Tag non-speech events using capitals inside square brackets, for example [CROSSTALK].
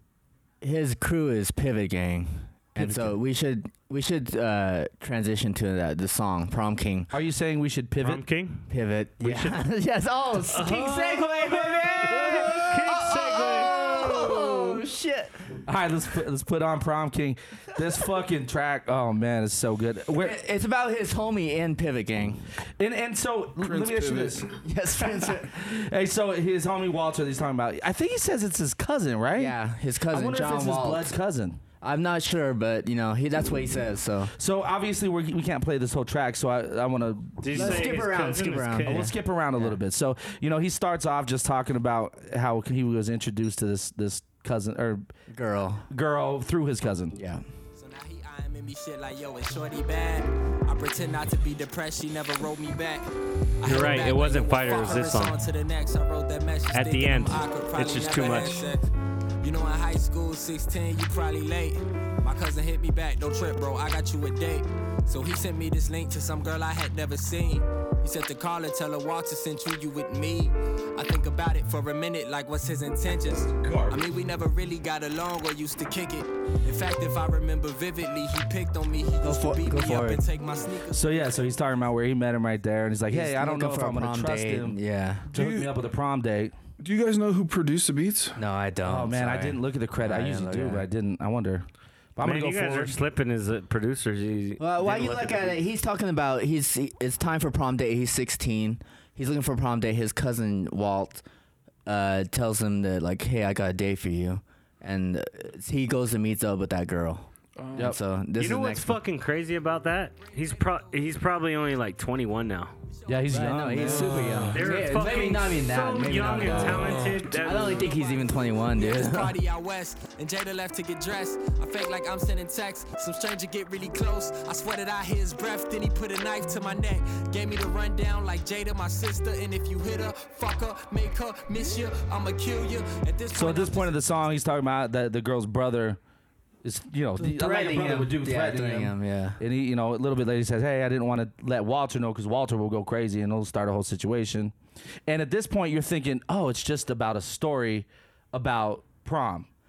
His crew is Pivot Gang. and so we should we should uh, transition to that the song Prom King Are you saying we should pivot? Prom King. Pivot. yeah. [LAUGHS] yes. Oh, s- King Segway, baby. Oh, shit. All right, let's put, let's put on Prom King. This fucking track, oh man, it's so good. Where, It- It's about his homie in Pivot Gang. and and so l- let me ask you Pivot. this. Yes, Prince. Hey, so his homie Walter, that he's talking about. I think he says it's his cousin, right? yeah, his I cousin wonder if John it's his Wall. blood cousin. I'm not sure, but you know he, that's what he says. So So obviously we're, we can't play this whole track. So I I want to Did you Let's say skip his around, cousin skip is around. Kid? Yeah. We'll skip around a little bit. So, you know, he starts off just talking about how he was introduced to this this cousin or girl. girl through his cousin. Yeah. So now he eyeing me shit like, yo, it's shorty bad. I pretend not to be depressed, she never wrote me back. I hit her right, back it like wasn't Fighter, it fuck was her this and so song. on To the next, I wrote that message At the thinking end, I could it's probably just too never have much. sex. You know, in high school, 16, you probably late. My cousin hit me back, don't trip, bro, I got you a date. So he sent me this link to some girl I had never seen. He said to call her, tell her Walter sent you, you with me. I think about it for a minute, like what's his intentions? I mean, we never really got along or used to kick it. In fact, if I remember vividly, he picked on me. He used for- to beat go me up for it. and take my sneakers. So yeah, so he's talking about where he met him right there, and he's like, "Hey, I don't know Go if for a I'm gonna prom trust date. him Yeah. to hook me up with a prom date." Do you guys know who produced the beats? No, I don't. Oh man, I sorry. didn't look at the credit. I, I didn't usually look do, at but it. I didn't. I wonder. But I'm Man, gonna you go guys are forward. slipping as uh, producers. You Well, why didn't you look look at it? He's talking about he's he, it's time for prom date. He's 16. He's looking for prom date. His cousin Walt uh, tells him that like, hey, I got a date for you, and uh, he goes and meets up with that girl. Yep. So Um, this You know is what's next. fucking crazy about that? He's pro- he's probably only like 21 now. yeah, he's young. no, he's man. super young. They're Yeah, fucking maybe not even that. so maybe young not and that. talented. I that- don't even think he's even 21, This [LAUGHS] [LAUGHS] dude. party out west, and Jada left to get dressed. I fake like I'm sending texts. Some stranger get really close. I swear that I hear his breath. Then he put a knife to my neck. Gave me the rundown like Jada, my sister. And if you hit her, fuck her, make her miss you. I'ma kill you. At this So at this point of the song, he's talking about that the girl's brother is you know the, like a Threatening brother him. would do Yeah, threatening threatening him. him, yeah. and he you know a little bit later he says hey I didn't want to let Walter know because Walter will go crazy and it'll start a whole situation and at this point you're thinking oh it's just about a story about prom